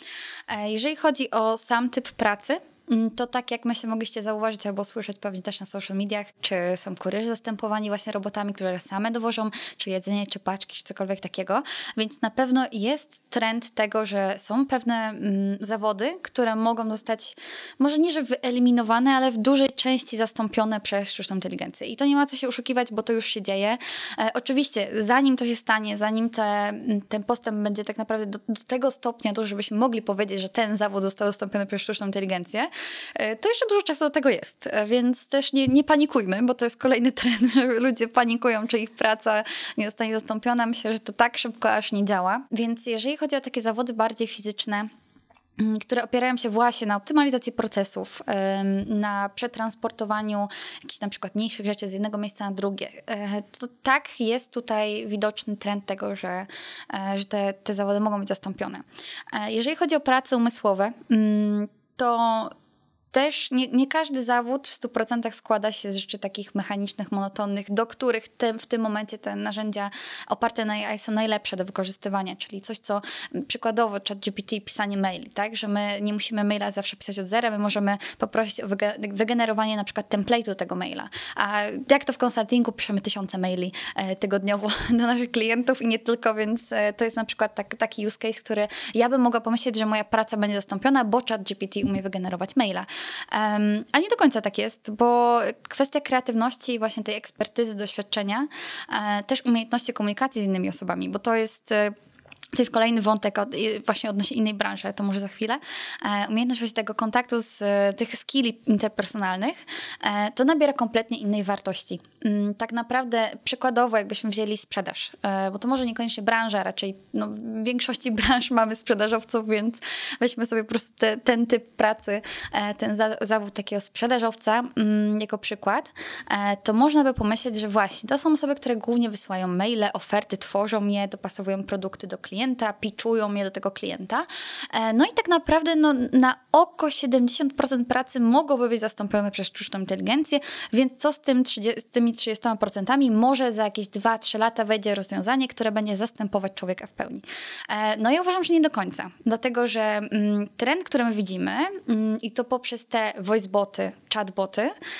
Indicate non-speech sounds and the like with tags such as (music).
E, jeżeli chodzi o sam typ pracy, to tak jak my się mogliście zauważyć albo słyszeć pewnie też na social mediach, czy są kurierzy zastępowani właśnie robotami, które same dowożą, czy jedzenie, czy paczki, czy cokolwiek takiego. Więc na pewno jest trend tego, że są pewne mm, zawody, które mogą zostać może nie, że wyeliminowane, ale w dużej części zastąpione przez sztuczną inteligencję. I to nie ma co się oszukiwać, bo to już się dzieje. E, oczywiście, zanim to się stanie, zanim te, mm, ten postęp będzie tak naprawdę do, do tego stopnia, to żebyśmy mogli powiedzieć, że ten zawód został zastąpiony przez sztuczną inteligencję, to jeszcze dużo czasu do tego jest. E, Więc też nie, nie panikujmy, bo to jest kolejny (laughs) trend, że ludzie panikują, czy ich praca nie zostanie zastąpiona. Myślę, że to tak szybko aż nie działa. Więc jeżeli chodzi o takie zawody bardziej fizyczne, mm, które opierają się właśnie na optymalizacji procesów, na przetransportowaniu jakichś na przykład mniejszych rzeczy z jednego miejsca na drugie. E, To tak jest tutaj widoczny trend tego, że, e, że te, te zawody mogą być zastąpione. E, Jeżeli chodzi o prace umysłowe, mm, to też nie, nie każdy zawód w 100% składa się z rzeczy takich mechanicznych, monotonnych, do których w tym momencie te narzędzia oparte na AI są najlepsze do wykorzystywania, czyli coś, co przykładowo ChatGPT pisanie maili, tak, że my nie musimy maila zawsze pisać od zera, my możemy poprosić o wyge- wygenerowanie na przykład template'u tego maila. A jak to w konsultingu piszemy tysiące maili e, tygodniowo (laughs) do naszych klientów i nie tylko, więc e, to jest na przykład tak, taki use case, który ja bym mogła pomyśleć, że moja praca będzie zastąpiona, bo ChatGPT umie wygenerować maila. A nie do końca tak jest, bo kwestia kreatywności i właśnie tej ekspertyzy, doświadczenia, e, też umiejętności komunikacji z innymi osobami, bo to jest... to jest kolejny wątek od, właśnie odnośnie innej branży, to może za chwilę. E, umiejętność właśnie tego kontaktu z e, tych skilli interpersonalnych, e, to nabiera kompletnie innej wartości. Mm, tak naprawdę przykładowo jakbyśmy wzięli sprzedaż, bo to może niekoniecznie branża, raczej no, w większości (laughs) branż mamy sprzedażowców, więc weźmy sobie po prostu te, ten typ pracy, ten za, zawód takiego sprzedażowca mm, jako przykład, to można by pomyśleć, że właśnie to są osoby, które głównie wysyłają maile, oferty, tworzą je, dopasowują produkty do klienta, pitchują je do tego klienta. E, No i tak naprawdę no, na oko 70% pracy mogłoby być zastąpione przez sztuczną inteligencję, więc co z, tym 30, z tymi 30%? Może za jakieś 2-3 lata wejdzie rozwiązanie, które będzie zastępować człowieka w pełni. E, No ja uważam, że nie do końca, dlatego że mm, trend, który my widzimy mm, i to poprzez te voiceboty, chatboty,